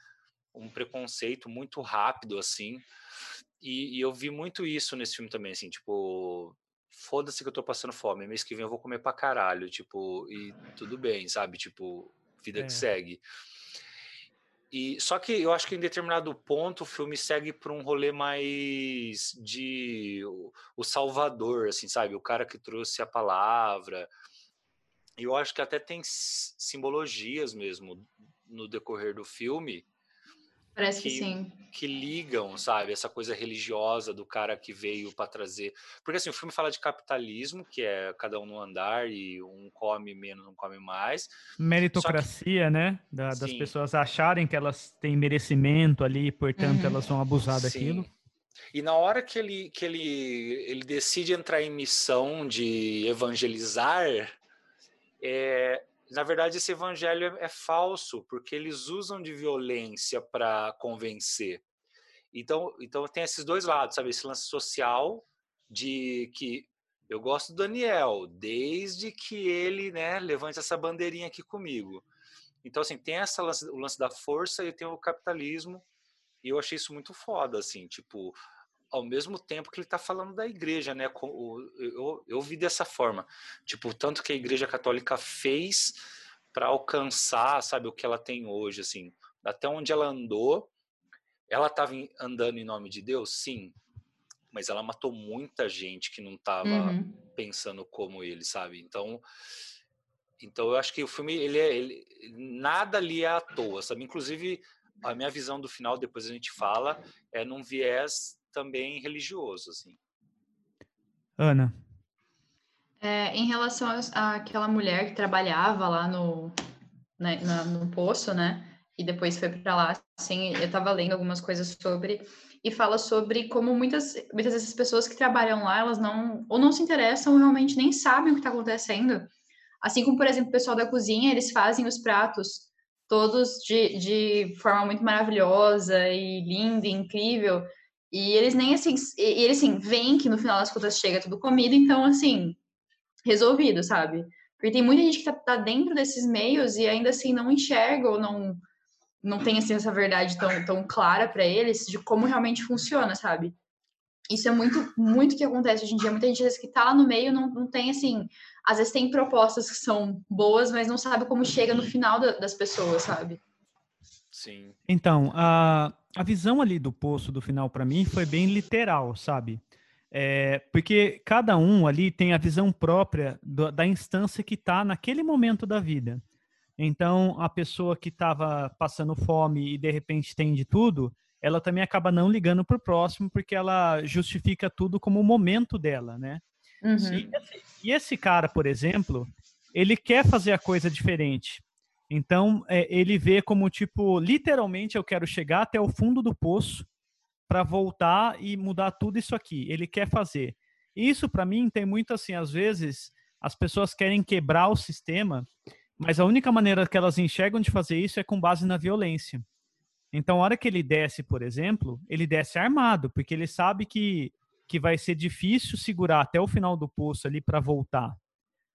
um preconceito muito rápido assim. E, e eu vi muito isso nesse filme também, assim, tipo, foda-se que eu tô passando fome, mês que vem eu vou comer pra caralho, tipo, e tudo bem, sabe? Tipo, vida é. que segue. E, só que eu acho que em determinado ponto o filme segue por um rolê mais de o, o, salvador, assim, sabe? O cara que trouxe a palavra. E eu acho que até tem simbologias mesmo no decorrer do filme. Parece que, que, sim. Que ligam, sabe? Essa coisa religiosa do cara que veio para trazer. Porque assim, o filme fala de capitalismo, que é cada um no andar e um come menos, não come mais. Meritocracia, que... né? Da, das pessoas acharem que elas têm merecimento ali, portanto uhum. elas vão abusar daquilo. Sim. E na hora que ele, que ele, ele decide entrar em missão de evangelizar, é, na verdade, esse evangelho é, é falso, porque eles usam de violência para convencer. Então, então tem esses dois lados, sabe? Esse lance social de que eu gosto do Daniel, desde que ele, né, levante essa bandeirinha aqui comigo. Então, assim, tem essa lance, o lance da força e tem o capitalismo, e eu achei isso muito foda, assim, tipo, ao mesmo tempo que ele está falando da igreja, né? Eu, eu vi dessa forma, tipo, tanto que a igreja católica fez para alcançar, sabe, o que ela tem hoje, assim, até onde ela andou, ela estava andando em nome de Deus, sim, mas ela matou muita gente que não estava uhum. pensando como ele, sabe? Então, então eu acho que o filme ele, é, ele nada ali é à toa, sabe? Inclusive a minha visão do final, depois a gente fala, é num viés também religioso, assim. Ana. É, em relação àquela mulher que trabalhava lá no, né, no poço, né? E depois foi para lá, assim, eu estava lendo algumas coisas sobre e fala sobre como muitas muitas dessas pessoas que trabalham lá, elas não ou não se interessam, ou realmente nem sabem o que está acontecendo. Assim como, por exemplo, o pessoal da cozinha, eles fazem os pratos todos de, de forma muito maravilhosa e linda, e incrível, e eles nem assim, e eles assim, veem que no final das contas chega tudo comida, então assim, resolvido, sabe? Porque tem muita gente que tá, tá dentro desses meios e ainda assim não enxerga ou não, não tem assim, essa verdade tão, tão clara para eles de como realmente funciona, sabe? Isso é muito, muito que acontece hoje em dia. Muita gente às vezes, que tá lá no meio não, não tem assim. Às vezes tem propostas que são boas, mas não sabe como chega no final da, das pessoas, sabe? Sim. Então, a, a visão ali do poço do final para mim foi bem literal, sabe? É, porque cada um ali tem a visão própria do, da instância que está naquele momento da vida. Então, a pessoa que estava passando fome e de repente tem de tudo, ela também acaba não ligando para o próximo porque ela justifica tudo como o momento dela, né? Uhum. E, esse, e esse cara, por exemplo, ele quer fazer a coisa diferente. Então, é, ele vê como, tipo, literalmente eu quero chegar até o fundo do poço para voltar e mudar tudo isso aqui. Ele quer fazer. Isso, para mim, tem muito assim, às vezes, as pessoas querem quebrar o sistema, mas a única maneira que elas enxergam de fazer isso é com base na violência. Então, a hora que ele desce, por exemplo, ele desce armado, porque ele sabe que, que vai ser difícil segurar até o final do poço ali para voltar.